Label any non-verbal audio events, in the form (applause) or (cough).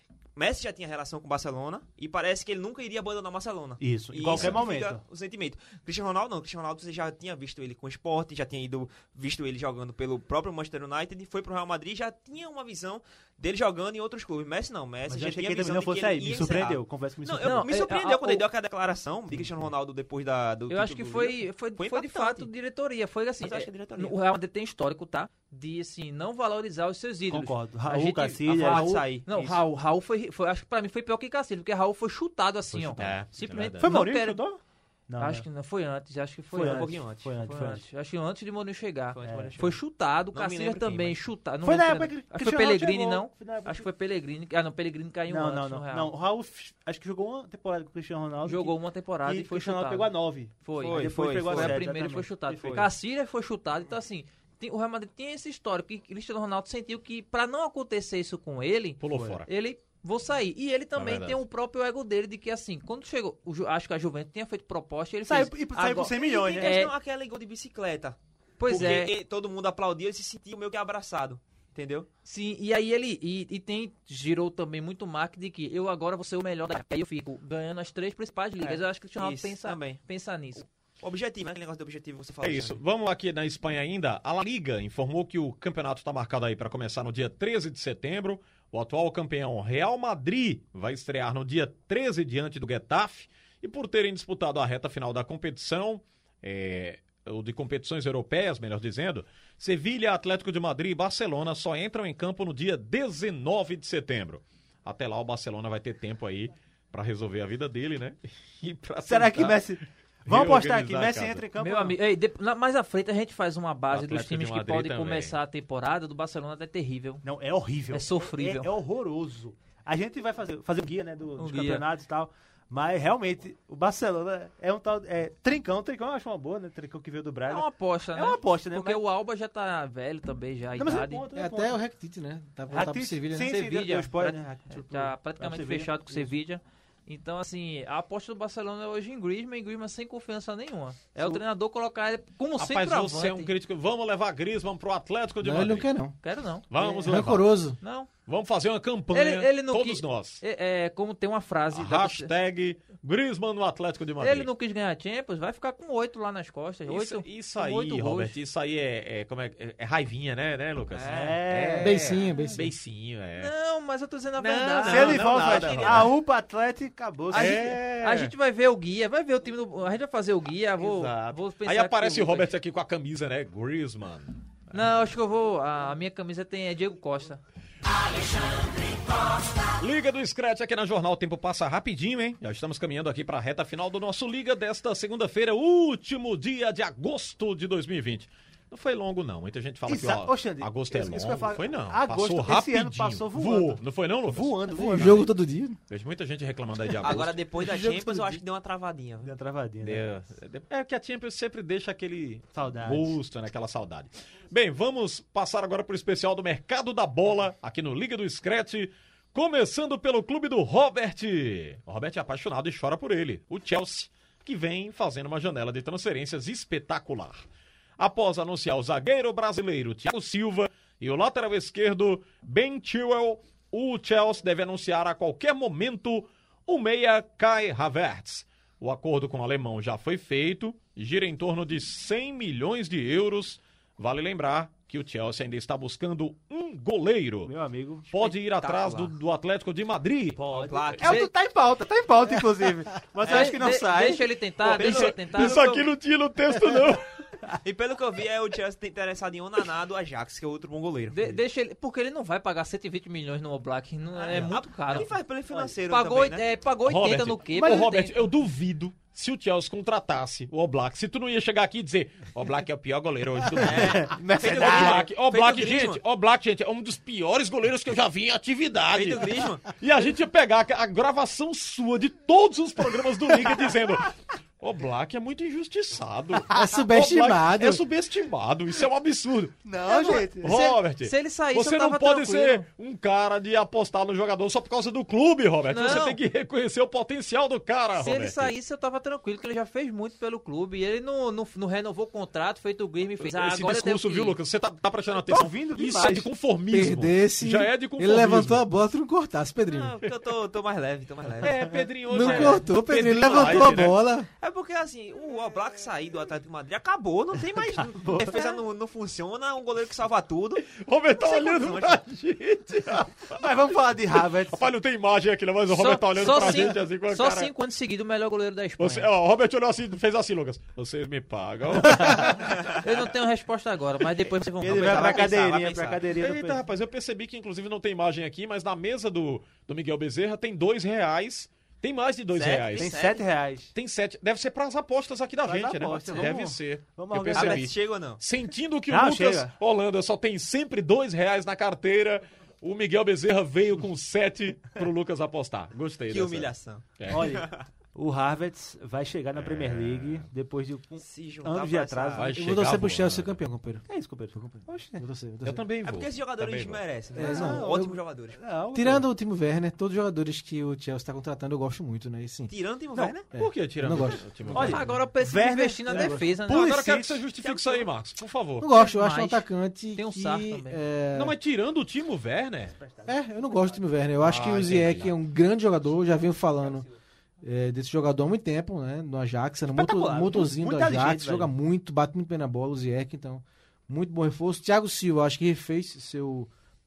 Messi já tinha relação com o Barcelona e parece que ele nunca iria abandonar o Barcelona. Isso, em E qualquer isso que fica momento. O sentimento. Cristiano Ronaldo não. Cristiano Ronaldo você já tinha visto ele com o esporte, já tinha ido visto ele jogando pelo próprio Manchester United, foi pro Real Madrid, já tinha uma visão dele jogando em outros clubes. Messi não, Messi Mas eu já achei tinha que a ele também visão não de fosse que ele sair. ia Me encerrar. surpreendeu, confesso que me Não, surpreendeu. eu, Não, me é, surpreendeu a- quando o- ele deu aquela declaração de Cristiano Ronaldo depois da, do Eu acho que título foi, foi, Tipo, Foi foi, de impactante. fato diretoria. Foi assim. Mas eu acho que é é, diretoria. O Real Madrid tem histórico, tá? De assim, não valorizar os seus ídolos. Concordo. A Raul, gente- Cacilhas. a Raul- sair. Não, Isso. Raul, Raul foi, foi. Acho que pra mim foi pior que Cacilhas, porque Raul foi chutado assim, ó. chutado. É, Simplesmente. é Foi não Maurício quero- que chutou? Não, Acho né? que não foi antes, acho que foi, Foi antes. antes, um pouquinho antes. Foi antes, Foi antes. Acho que antes de Mourinho chegar. É. Foi antes de Mourinho Foi chegar. chutado, o Não me Casillas lembro quem, também mas- chutado. não Foi na lembro época quem era. que Acho que foi Cristiano Ronaldo Pellegrini, chegou. não? Foi na época Acho que- que foi Pellegrini. Ah, não, Pellegrini caiu Não, antes não, no não. Real. Não, o Raul f- acho que jogou uma temporada com o Cristiano Ronaldo. Jogou que- uma temporada e, que o foi Cristiano chutado. Ronaldo pegou a 9. Foi. Foi, depois pegou Foi a a sete, primeira que foi exatamente. chutado. Perfeito. Cacilha foi chutado. Então, assim, tem- o Real Madrid tinha esse histórico. que Cristiano Ronaldo sentiu que, pra não acontecer isso com ele, Pulou fora. ele. Vou sair. E ele também verdade. tem o próprio ego dele de que, assim, quando chegou. o Ju- acho que a Juventus tinha feito proposta e ele Saiu, fez. e saiu por agora- 100 E milhões, tem né? questão aquela gol de bicicleta. É. Pois É, porque é. ele- todo mundo aplaudiu e se sentiu meio que abraçado. Entendeu? Sim, e aí ele. E, e tem. Girou também muito o marketing de que eu agora vou ser o melhor daqui. Aí eu fico ganhando as três principais ligas. É, eu acho que o Cristiano Ronaldo isso pensa, também. pensa nisso. Objetivo, né? Aquele negócio de objetivo que você falou. É isso. Alexandre. Vamos aqui na Espanha ainda. A La Liga informou que o campeonato está marcado aí para começar no dia 13 de setembro. O atual campeão Real Madrid vai estrear no dia 13 diante do Getafe. E por terem disputado a reta final da competição, é, ou de competições europeias, melhor dizendo, Sevilha, Atlético de Madrid e Barcelona só entram em campo no dia 19 de setembro. Até lá o Barcelona vai ter tempo aí para resolver a vida dele, né? (laughs) E pra Será que tentar- Messi... Vamos postar aqui, reorganizar a Messi casa. entra em campo. Meu ou não? amigo, ei, de- na- mais à frente a gente faz uma base Atlético dos times de que Madrid podem também. começar a temporada. Do Barcelona é terrível. Não, é horrível. É sofrível. É, é horroroso. A gente vai fazer, fazer um guia, né, do, Um dos guia. campeonatos e tal. Mas realmente, o Barcelona é um tal. É, trincão, trincão eu acho uma boa, né? Trincão que veio do É Braga. uma aposta, É né? uma aposta, né? Porque Mas- o Alba já tá velho também, já, a Não, mas idade. ponto, É até o Rectite, né? Tá pra voltar pro Rakitic, Sevilha, sim, né? sim, deu- deu spoiler, prat- né? Rakitic tá pro- praticamente pra Sevilha. fechado com o Sevilla. Então, assim, a aposta do Barcelona hoje em Griezmann, e Griezmann sem confiança nenhuma. É o treinador colocar ele como Rapaz, centroavante. você é um crítico. Vamos levar Griezmann pro Atlético de Não, ele não Madrid. quer, não. Quero não. Vamos É levar. rancoroso. Não. Vamos fazer uma campanha, Ele- ele não todos quis- nós. É, é, como tem uma frase... da- Hashtag Griezmann no Atlético de Madrid. Ele não quis ganhar Champions, vai ficar com oito lá nas costas. Isso, oito, isso com aí, oito gols. Robert, isso aí é, é- como é, é- é raivinha, né, né, Lucas? É. Beicinho, beicinho. Beicinho, é. Não, mas eu tô dizendo Não, a verdade. Se ele não, volta, nada, Fred, não. a UPA Atlético acabou. A, É. gente, a gente vai ver o guia, vai ver o time do. A gente vai fazer o guia, vou, Exato. vou pensar. aí que aparece eu o vou- Robert aqui com a camisa, né? Griezmann. Não, acho que eu vou. A, a minha camisa tem é Diego Costa. Liga do Scratch aqui na Jornal. O tempo passa rapidinho, hein? Já estamos caminhando aqui para a reta final do nosso Liga desta segunda-feira, último dia de agosto de 2020. Não foi longo, não. Muita gente fala Isso, que ó, ô, Xande, agosto é isso- longo. isso que eu ia falar. Não foi, não. Agosto, passou esse rapidinho. ano passou voando. Voou. Não foi, não, Lucas? voando, O voando. jogo todo dia. Vejo muita gente reclamando (laughs) aí de agosto. Agora, depois da Champions, eu acho que deu uma travadinha. viu? Deu uma travadinha. né? É, é que a Champions sempre deixa aquele Saudades. gosto, né? aquela saudade. Bem, vamos passar agora para o especial do Mercado da Bola, aqui no Liga do Scratch. Começando pelo clube do Robert. O Robert é apaixonado e chora por ele. O Chelsea, que vem fazendo uma janela de transferências espetacular. Após anunciar o zagueiro brasileiro Thiago Silva e o lateral esquerdo Ben Chilwell, o Chelsea deve anunciar a qualquer momento o meia Kai Havertz. O acordo com o alemão já foi feito, gira em torno de 100 milhões de euros. Vale lembrar que o Chelsea ainda está buscando um goleiro. Meu amigo. Pode ir atrás do, do Atlético de Madrid. Claro, É o que tá em pauta, tá em pauta, inclusive. Mas eu acho que não De- sai. Deixa ele tentar, deixa ele tentar. não tinha no texto, (laughs) não. E pelo que eu vi, é o Chelsea tá interessado em Onaná do Ajax, que é outro bom goleiro. De- deixa ele, porque ele não vai pagar 120 milhões no Oblak, não, é, Ah, muito caro. Ele faz pelo financeiro Pagou, também, né? é, pagou 80 Robert, no quê? Mas, Pagou Robert, 80. eu duvido se o Chelsea contratasse o Oblak, se tu não ia chegar aqui e dizer o Oblak é o pior goleiro hoje do mundo. (laughs) É. Feito o Oblak, Oblak, Griezmann. Feito o Griezmann. gente, Oblak, gente, é um dos piores goleiros que eu já vi em atividade. (laughs) Feito o Griezmann. E a gente ia pegar a gravação sua de todos os programas do Liga dizendo. O Black é muito injustiçado. É subestimado. O Black É subestimado. Isso é um absurdo. Não, gente. Se- Robert, se ele saísse, você eu não tava pode tranquilo. ser um cara de apostar no jogador só por causa do clube, Robert. Não. Você tem que reconhecer o potencial do cara, Se Robert. ele saísse, eu tava tranquilo, que ele já fez muito pelo clube. E ele não, não, não renovou o contrato, feito o Griezmann e fez. Ah, Esse agora eu tenho discurso, que viu, ir. Lucas? Você tá, tá prestando atenção. ouvindo Isso demais. é de conformismo. Perdesse. Já é de Ele conformismo. levantou a bola, tu não cortasse, Pedrinho. Não, é porque eu tô, tô mais leve, tô mais leve. É, Pedrinho hoje Não é- cortou, Pedrinho. Ele Pedrinho levantou a live, né? bola. É porque assim, o Oblak sair do Atlético de Madrid acabou, não tem mais. (laughs) Defesa não, não funciona, um goleiro que salva tudo. Robert tá Você olhando confunde. pra gente. Mas vamos falar de Havertz. Rapaz, não tem imagem aqui, né? mas o Robert tá olhando pra gente assim com a só cara. cinco anos seguidos, o melhor goleiro da Espanha. Você, ó, o Robert olhou assim, fez assim, Lucas. Vocês me pagam. Eu não tenho resposta agora, mas depois vocês vão Ele ver. vai pra vai pensar, vai cadeirinha, pensar. pra cadeirinha. tá do Eita, rapaz, eu percebi que inclusive não tem imagem aqui, mas na mesa do, do Miguel Bezerra tem dois reais. Tem mais de dois Sério? reais. Tem Tem... Tem 7 reais. sete. Deve ser pras apostas aqui da Pras gente, apostas, né? vamos- Deve ser. vamos eu organizar. percebi. Havertz chega ou não? Sentindo que Não, o Lucas chega. Holanda só tem sempre dois reais na carteira, o Miguel Bezerra veio com sete pro Lucas apostar. Gostei Que dessa. humilhação. É. (laughs) Olha, o Havertz vai chegar na Premier League depois de um- Se juntar anos de pra atraso. essa- Vai Eu chegar né? vou torcer pro voando. Chelsea ser campeão, companheiro. É isso, companheiro. Oxe. Eu torcer, eu Eu torcer. também É vou. porque esses jogadores Também eles vou. merecem. É, Né? não, São ótimos jogadores. Não, Tirando o Timo Werner, todos os jogadores que o Chelsea tá contratando, eu gosto muito, né? E sim. Tirando o Timo Werner. Por que tirando Não o gosto. time? Olha, Agora eu preciso Werner- investir na defesa, né? Não, agora eu Pulisic. quero que é você justifique isso aí, Marcos, por favor. Não gosto, eu acho um Mas atacante. tem um que, Sarr também. É... Não, mas tirando o time, o Werner. é, eu não gosto do Timo Werner. Eu acho Ah, que o entendi. Ziyech é um grande jogador, eu já venho falando é, desse jogador há muito tempo, né? No Ajax, era muito, Espetacular, motorzinho muito do Ajax, inteligente, joga velho. muito, bate muito bem na bola, o Ziyech, então, muito bom reforço. Thiago Silva, eu acho que refez seu